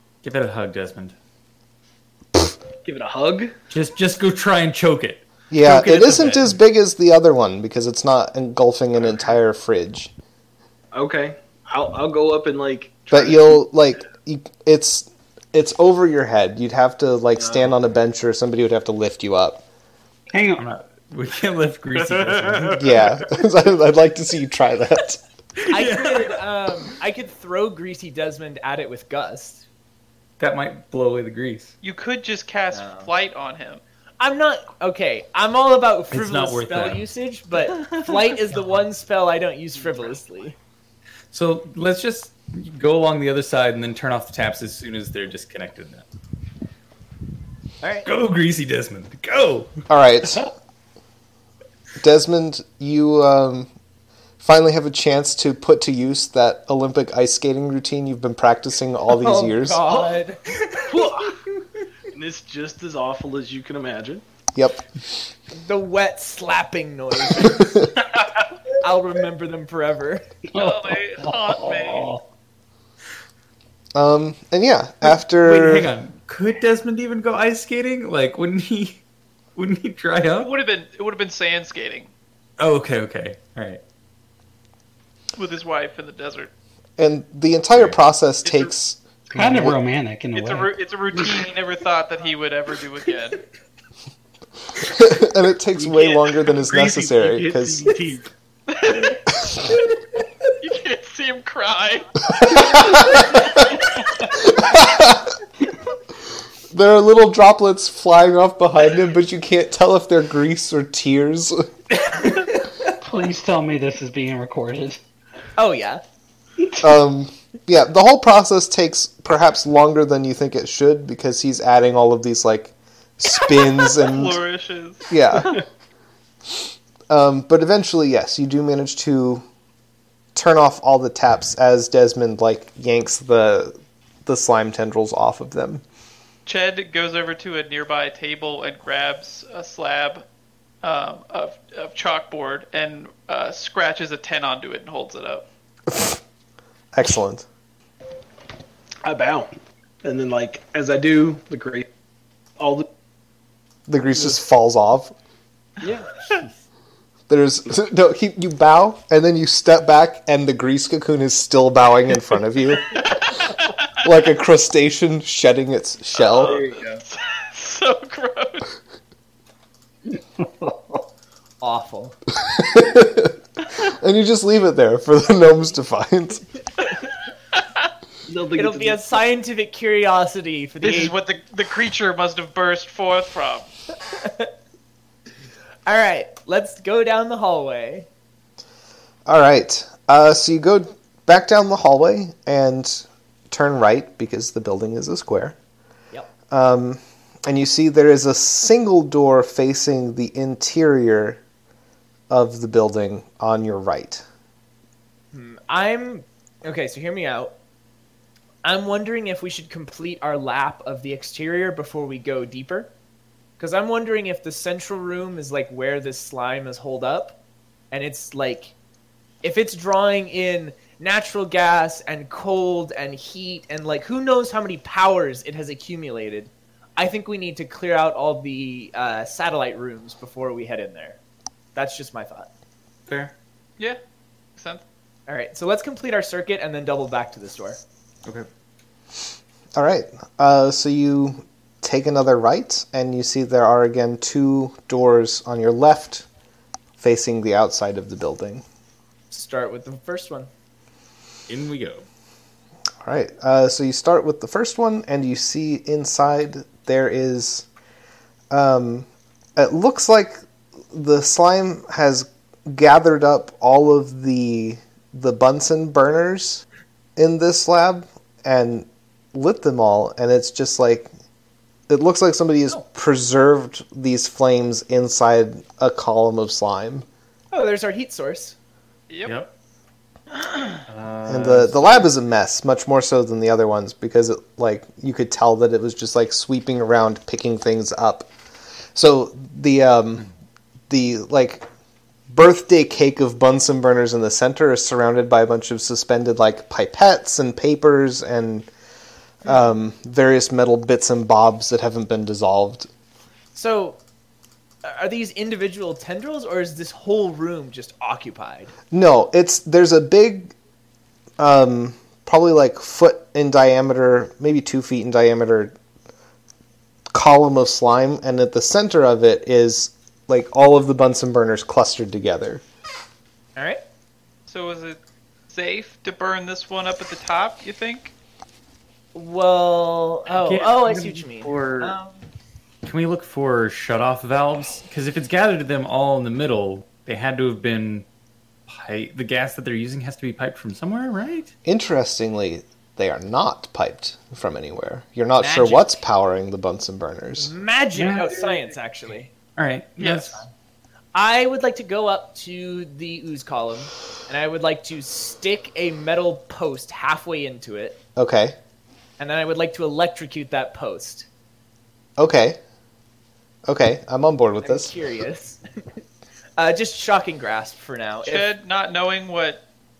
Give it a hug, Desmond. Give it a hug. Just just go try and choke it. Yeah, Poke it at it the isn't bed. as big as the other one because it's not engulfing an entire fridge. Okay. I'll I'll go up and like try But to- you'll like you, it's it's over your head. You'd have to like stand on a bench or somebody would have to lift you up. Hang I'm on. not. We can't lift greasy. Desmond. Yeah, I'd like to see you try that. I could, um, I could throw Greasy Desmond at it with gust. that might blow away the grease. You could just cast flight on him. I'm not okay. I'm all about frivolous not worth spell that. usage, but flight is the one spell I don't use frivolously. So let's just go along the other side and then turn off the taps as soon as they're disconnected. Then. All right. Go, greasy Desmond. Go. All right, Desmond, you um, finally have a chance to put to use that Olympic ice skating routine you've been practicing all these oh years. God. and it's just as awful as you can imagine. Yep. The wet slapping noise. I'll remember them forever. Oh, they haunt me. Um, and yeah, after Wait, hang on. Could Desmond even go ice skating? Like, wouldn't he? Wouldn't he dry It up? would have been it would have been sand skating Oh, okay, okay, all right. with his wife in the desert. and the entire process It's a- takes Kind of romantic in a It's way. a ru- it's a routine he never thought that he would ever do again. and it takes way longer than is necessary because You can't see him cry. there are little droplets flying off behind him, but you can't tell if they're grease or tears. Please tell me this is being recorded. Oh yeah. Um, yeah, the whole process takes perhaps longer than you think it should because he's adding all of these like spins and Flourishes. yeah. Um, but eventually, yes, you do manage to turn off all the taps as Desmond like yanks the the slime tendrils off of them. Ched goes over to a nearby table and grabs a slab um, of, of chalkboard and uh, scratches a 10 onto it and holds it up. Excellent. I bow. And then like as I do, the great all the The grease just falls off. Yeah. There's no he, you bow and then you step back and the grease cocoon is still bowing in front of you. like a crustacean shedding its shell. There you go. so gross. Awful. and you just leave it there for the gnomes to find. They'll think It'll it's be a scientific curiosity for the. This age- is what the, the creature must have burst forth from. All right, let's go down the hallway. All right. Uh, so you go back down the hallway and turn right because the building is a square. Yep. Um, and you see there is a single door facing the interior of the building on your right. I'm okay. So hear me out. I'm wondering if we should complete our lap of the exterior before we go deeper, because I'm wondering if the central room is like where this slime is holed up, and it's like, if it's drawing in natural gas and cold and heat and like who knows how many powers it has accumulated. I think we need to clear out all the uh, satellite rooms before we head in there. That's just my thought. Fair. Yeah. Makes sense. All right, so let's complete our circuit and then double back to this door. Okay. All right. Uh, so you take another right, and you see there are again two doors on your left facing the outside of the building. Start with the first one. In we go. All right. Uh, so you start with the first one, and you see inside there is. Um, it looks like the slime has gathered up all of the the Bunsen burners in this lab and lit them all, and it's just like it looks like somebody has preserved these flames inside a column of slime. Oh, there's our heat source. Yep. Yep. And the, the lab is a mess, much more so than the other ones, because it, like you could tell that it was just like sweeping around, picking things up. So the um, the like birthday cake of Bunsen burners in the center is surrounded by a bunch of suspended like pipettes and papers and um, various metal bits and bobs that haven't been dissolved. So, are these individual tendrils, or is this whole room just occupied? No, it's there's a big, um, probably like foot in diameter, maybe two feet in diameter, column of slime, and at the center of it is like all of the Bunsen burners clustered together. All right. So is it safe to burn this one up at the top, you think? Well, oh, can't oh, I find see them what you mean. before- Um, Can we look for shut-off valves? Because if it's gathered them all in the middle, they had to have been. Pipe. The gas that they're using has to be piped from somewhere, right? Interestingly, they are not piped from anywhere. You're not sure Magic. what's powering the Bunsen burners. magic, Yeah. oh, science actually. All right. Yes. I would like to go up to the ooze column, and I would like to stick a metal post halfway into it, Okay, and then I would like to electrocute that post. okay, okay. I'm on board with I'm this. curious. uh, just shocking grasp for now. If- Chad, not knowing what